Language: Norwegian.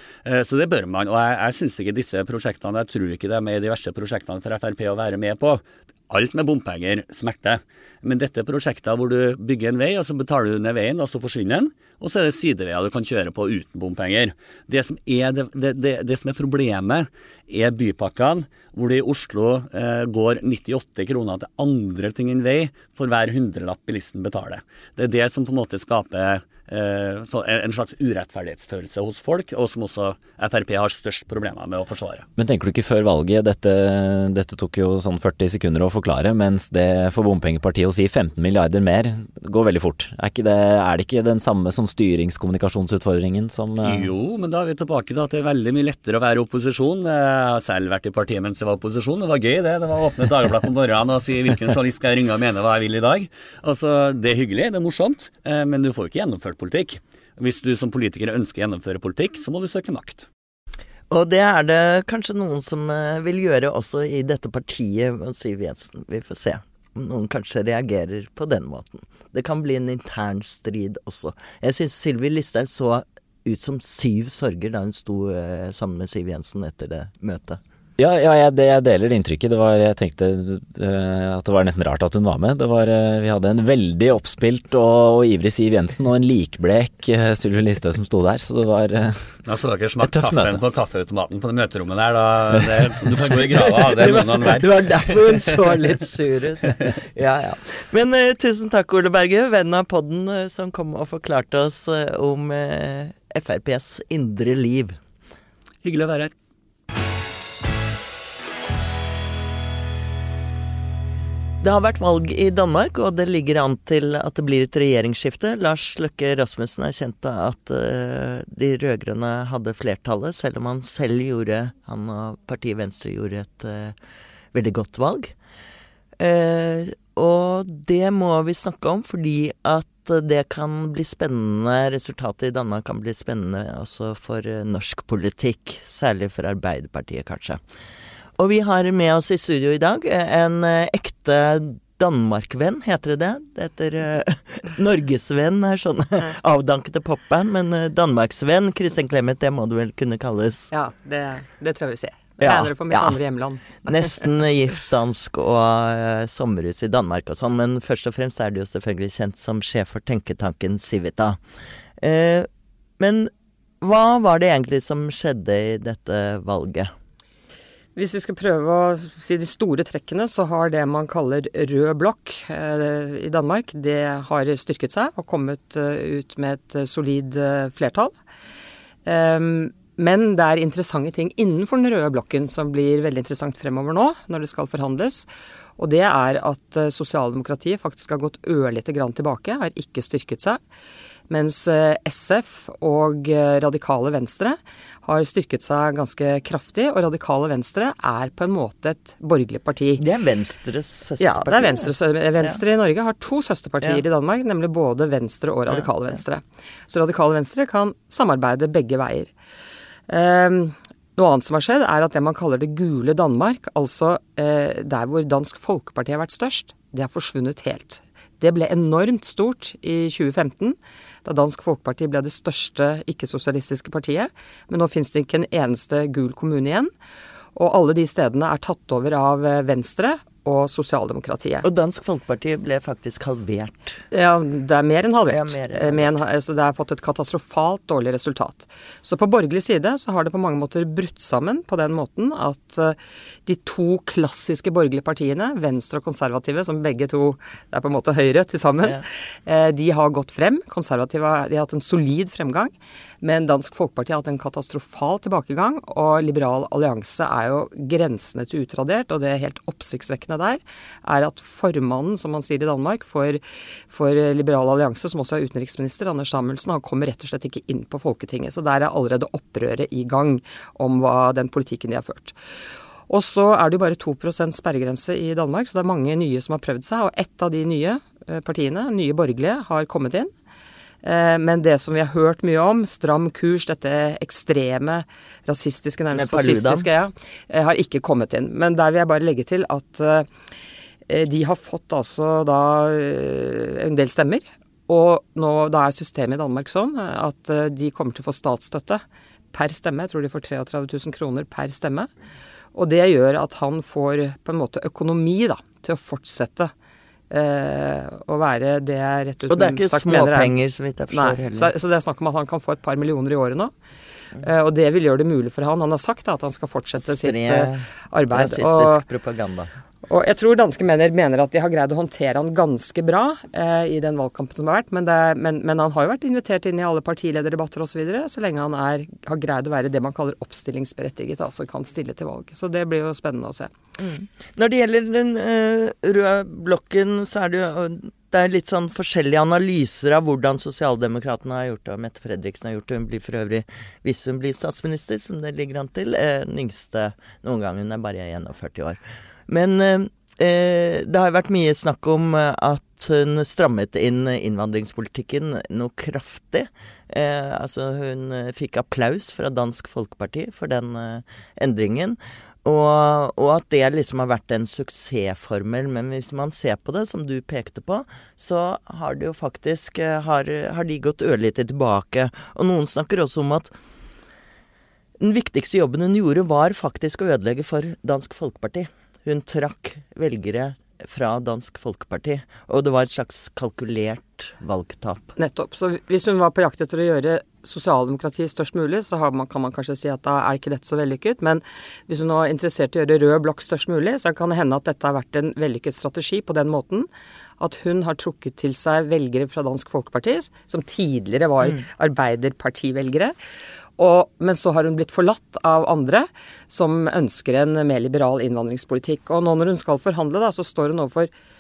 Eh, så det bør man. Og jeg, jeg syns ikke disse prosjektene, jeg tror ikke det er med i de verste prosjektene for Frp å være med på. Alt med bompenger smerter. Men dette er prosjekter hvor du bygger en vei, og så betaler du ned veien, og så forsvinner den. Og så er det sideveier du kan kjøre på uten bompenger. Det som er, det, det, det som er problemet, er bypakkene, hvor det i Oslo eh, går 98 kroner til andre ting enn vei for hver hundrelapp bilisten betaler. Det er det som på en måte skaper en slags urettferdighetsfølelse hos folk, og som også Frp har størst problemer med å forsvare. Men tenker du ikke før valget, dette, dette tok jo sånn 40 sekunder å forklare, mens det for bompengepartiet å si 15 milliarder mer går veldig fort. Er, det, er det ikke den samme sånn styringskommunikasjonsutfordringen som uh... Jo, men da er vi tilbake til at det er veldig mye lettere å være opposisjon. Jeg har selv vært i partiet mens jeg var opposisjon, det var gøy det. Det var å åpne Dagbladet på morgenen og si hvilken journalist skal jeg ringe og mene hva jeg vil i dag. Altså, Det er hyggelig, det er morsomt, eh, men du får ikke gjennomført politikk. Hvis du som politiker ønsker å gjennomføre politikk, så må du søke makt. Og det er det kanskje noen som eh, vil gjøre også i dette partiet, Siv Jensen. Vi får se noen kanskje reagerer på den måten. Det kan bli en intern strid også. Jeg syns Sylvi Listhaug så ut som syv sorger da hun sto eh, sammen med Siv Jensen etter det møtet. Ja, ja jeg, det, jeg, deler det inntrykket. Det var, jeg tenkte uh, at det var nesten rart at hun var med. Det var, uh, vi hadde en veldig oppspilt og, og ivrig Siv Jensen og en likblek uh, Sylvi Listhaug som sto der, så det var uh, Da så dere smakt kaffen møte. på kaffeautomaten på det møterommet der, da. Det, du kan gå i grava av det. noen annen vei. det var derfor hun så litt sur ut. Ja, ja. Men tusen takk, Ole Berge, venn av podden, som kom og forklarte oss om FrPs indre liv. Hyggelig å være her. Det har vært valg i Danmark, og det ligger an til at det blir et regjeringsskifte. Lars Løkke Rasmussen erkjente at uh, de rød-grønne hadde flertallet, selv om han selv gjorde, han og partiet Venstre gjorde et uh, veldig godt valg. Uh, og det må vi snakke om, fordi at det kan bli spennende Resultatet i Danmark kan bli spennende også for norsk politikk. Særlig for Arbeiderpartiet, kanskje. Og vi har med oss i studio i dag en eh, ekte Danmark-venn, heter det det? Det heter uh, Norgesvenn, er sånn avdankede popband, men uh, Danmarksvenn, Kristin Clemet, det må det vel kunne kalles? Ja, det, det tror jeg vi ser. Ja, det for mitt ja. andre hjemland. Nesten gift dansk og uh, sommerhus i Danmark og sånn, men først og fremst er du jo selvfølgelig kjent som sjef for tenketanken Civita. Uh, men hva var det egentlig som skjedde i dette valget? Hvis vi skal prøve å si de store trekkene, så har det man kaller rød blokk eh, i Danmark, det har styrket seg og kommet uh, ut med et uh, solid flertall. Um, men det er interessante ting innenfor den røde blokken som blir veldig interessant fremover nå, når det skal forhandles. Og det er at eh, sosialdemokratiet faktisk har gått ørlite grann tilbake, har ikke styrket seg. Mens eh, SF og eh, Radikale Venstre har styrket seg ganske kraftig. Og Radikale Venstre er på en måte et borgerlig parti. Det er Venstres søsterparti? Ja, det er Venstre. Venstre i Norge har to søsterpartier Ja. i Danmark, nemlig både Venstre og Radikale Venstre. Så Radikale Venstre kan samarbeide begge veier. Um, noe annet som har skjedd, er at det man kaller det gule Danmark, altså eh, der hvor Dansk Folkeparti har vært størst, det har forsvunnet helt. Det ble enormt stort i 2015, da Dansk Folkeparti ble det største ikke-sosialistiske partiet. Men nå finnes det ikke en eneste gul kommune igjen. Og alle de stedene er tatt over av eh, Venstre og sosialdemokratiet. Og Dansk Folkeparti ble faktisk halvert. Ja, det er mer enn halvert. Ja, mer enn halvert. en, altså det har fått et katastrofalt dårlig resultat. Så på borgerlig side så har det på mange måter brutt sammen på den måten at eh, de to klassiske borgerlige partiene, Venstre og konservative, som begge to det er på en måte Høyre til sammen, Ja. eh, de har gått frem. Konservative de har hatt en solid fremgang. Men Dansk Folkeparti har hatt en katastrofal tilbakegang, og Liberal allianse er jo grensene til utradert. Og det helt oppsiktsvekkende der er at formannen, som man sier i Danmark, for, for Liberal allianse, som også er utenriksminister, Anders Samuelsen, han kommer rett og slett ikke inn på Folketinget. Så der er allerede opprøret i gang om hva den politikken de har ført. Og så er det jo bare 2% sperregrense i Danmark, så det er mange nye som har prøvd seg. Og ett av de nye eh, partiene, nye borgerlige, har kommet inn. Eh, Men det som vi har hørt mye om, stram kurs, dette ekstreme, rasistiske, nærmest fascistiske, ja, eh, har ikke kommet inn. Men der vil jeg bare legge til at eh, de har fått altså da en del stemmer. Og nå, da er systemet i Danmark sånn at de kommer til å få statsstøtte per stemme. Jeg tror de får 33 000 kroner per stemme. Og det gjør at han får på en måte økonomi da, til å fortsette eh, å være det jeg rett ut Og det er ikke er- småpenger, så vidt jeg Nei, forstår så, heller. så det er snakk om at han kan få et par millioner i året nå. Eh, og det vil gjøre det mulig for han. Han har sagt da, at han skal fortsette sitt Spre eh, arbeid. Og, Rasistisk propaganda. Og jeg tror danske mener, mener at de har greid å håndtere han ganske bra eh, i den valgkampen som har vært. Men, det, men, men han har jo vært invitert inn i alle partilederdebatter osv. Så, videre, så lenge han er, har greid å være det man kaller oppstillingsberettiget, altså kan stille til valg. Så det blir jo spennende å se. Når det gjelder den eh, røde blokken, så er det jo det er litt sånn forskjellige analyser av hvordan sosialdemokratene har gjort det, og Mette Fredriksen har gjort det. Hun blir for øvrig, hvis hun blir statsminister, som det ligger an til, eh, den yngste noen gang. Hun er bare 41 år. Men eh, eh, det har jo vært mye snakk om eh, at hun strammet inn innvandringspolitikken noe kraftig. Eh, altså hun fikk applaus fra Dansk Folkeparti for den eh, endringen. Og, og at det liksom har vært en suksessformel. Men hvis man ser på det, som du pekte på, så har det jo faktisk har, har de gått ørlite tilbake. Og noen snakker også om at den viktigste jobben hun gjorde, var faktisk å ødelegge for Dansk Folkeparti. Hun trakk velgere fra Dansk Folkeparti, og det var et slags kalkulert valgtap. Nettopp. Så hvis hun var på jakt etter å gjøre sosialdemokratiet størst mulig, så har man, kan man kanskje si at da er ikke dette så vellykket. Men hvis hun var interessert i å gjøre rød blokk størst mulig, så kan det hende at dette har vært en vellykket strategi på den måten at hun har trukket til seg velgere fra Dansk Folkeparti, som tidligere var arbeiderpartivelgere. Og, men så har hun blitt forlatt av andre som ønsker en mer liberal innvandringspolitikk. Og nå når hun skal forhandle, da, så står hun overfor